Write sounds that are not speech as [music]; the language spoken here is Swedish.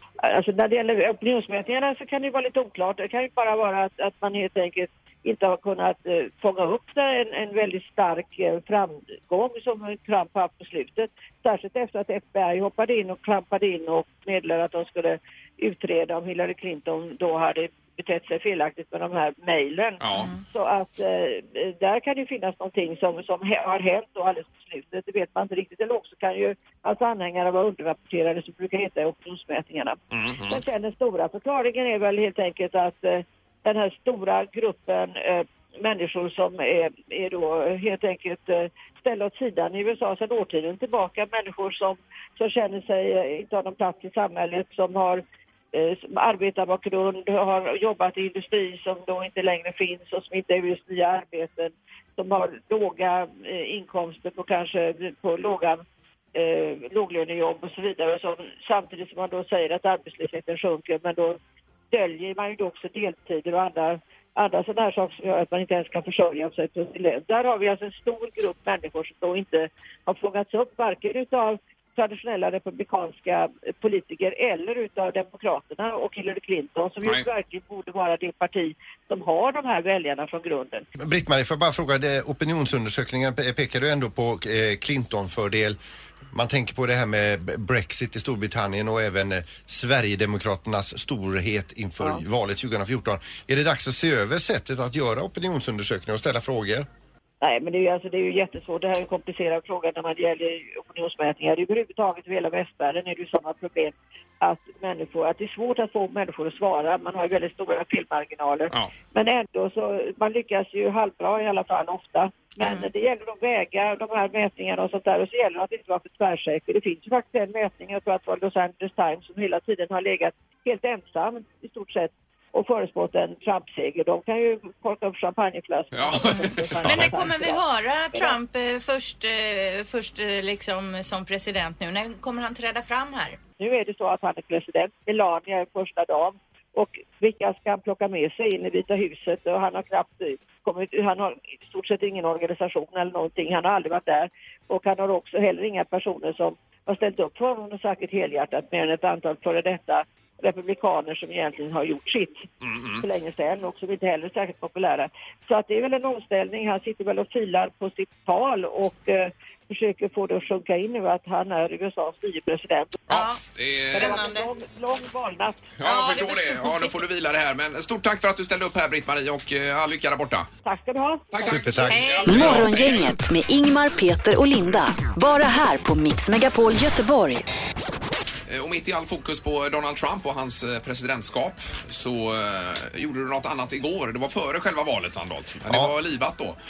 Alltså när det gäller opinionsmätningarna så kan det ju vara lite oklart. Det kan ju bara vara att, att man helt enkelt inte har kunnat eh, fånga upp där en, en väldigt stark eh, framgång som Trump har haft på slutet. Särskilt efter att FBI hoppade in och klampade in och meddelade att de skulle utreda om Hillary Clinton då hade betett sig felaktigt med de här mejlen. Ja. Så att eh, där kan det ju finnas någonting som, som hä- har hänt då alldeles på slutet. Det vet man inte riktigt. Eller också kan ju hans anhängare vara underrapporterade som brukar heta i opinionsmätningarna. Men sen den stora förklaringen är väl helt enkelt att eh, den här stora gruppen eh, människor som är, är då helt enkelt eh, ställda åt sidan i USA sedan årtionden tillbaka. Människor som, som känner sig eh, inte ha någon plats i samhället, som har eh, som arbetarbakgrund, har jobbat i industri som då inte längre finns och som inte erbjuds nya arbeten, som har låga eh, inkomster på kanske på låga eh, låglönejobb och så vidare. Som, samtidigt som man då säger att arbetslösheten sjunker men då döljer man ju då också deltider och andra, andra sådana här saker som gör att man inte ens kan försörja sig på sin lön. Där har vi alltså en stor grupp människor som då inte har fångats upp varken utav traditionella republikanska eh, politiker eller utav demokraterna och Hillary Clinton som ju Nej. verkligen borde vara det parti som har de här väljarna från grunden. Britt-Marie, får jag bara fråga, det, opinionsundersökningen pe- pekar du ändå på eh, Clinton-fördel Man tänker på det här med b- Brexit i Storbritannien och även eh, Sverigedemokraternas storhet inför valet 2014. Är det dags att se över sättet att göra opinionsundersökningar och ställa frågor? Nej, men det är, ju, alltså, det är ju jättesvårt. Det här är en komplicerad fråga när man gäller opinionsmätningar. Överhuvudtaget i hela västvärlden är det ju samma problem. Att, människor, att det är svårt att få människor att svara. Man har ju väldigt stora felmarginaler. Men ändå så, man lyckas ju halvbra i alla fall ofta. Men det gäller att väga de här mätningarna och sånt där. Och så gäller det att inte vara för tvärsäker. Det finns ju faktiskt en mätning, jag tror att det var Los Angeles Times, som hela tiden har legat helt ensam i stort sett och förespått en Trump-seger. De kan ju korka upp champagneflaskor. [laughs] Men när kommer vi höra Trump eh, först, eh, först eh, liksom som president nu? När kommer han träda fram här? Nu är det så att han är president. Melania är första dagen. Och vilka ska han plocka med sig in i Vita huset? Och han har knappt eh, kommit, han har i stort sett ingen organisation eller någonting. Han har aldrig varit där. Och han har också heller inga personer som har ställt upp för honom säkert helhjärtat mer än ett antal före detta republikaner som egentligen har gjort sitt för länge sedan och som inte heller är särskilt populära. Så att det är väl en omställning. Han sitter väl och filar på sitt tal och eh, försöker få det att sjunka in nu att han är USAs nye president. Ja, det Så det var är... en lång, lång valnatt. Ja, jag förstår det. Ja, nu får du vila det här. Men stort tack för att du ställde upp här, Britt-Marie, och eh, all lycka där borta. Tack ska du ha. Supertack. Morgongänget med Ingmar, Peter och Linda. Bara här på Mix Megapol Göteborg. Eh, Och mitt i all fokus på Donald Trump och hans eh, presidentskap så eh, gjorde du något annat igår. Det var före själva valet, Sandholt. Men det var livat då.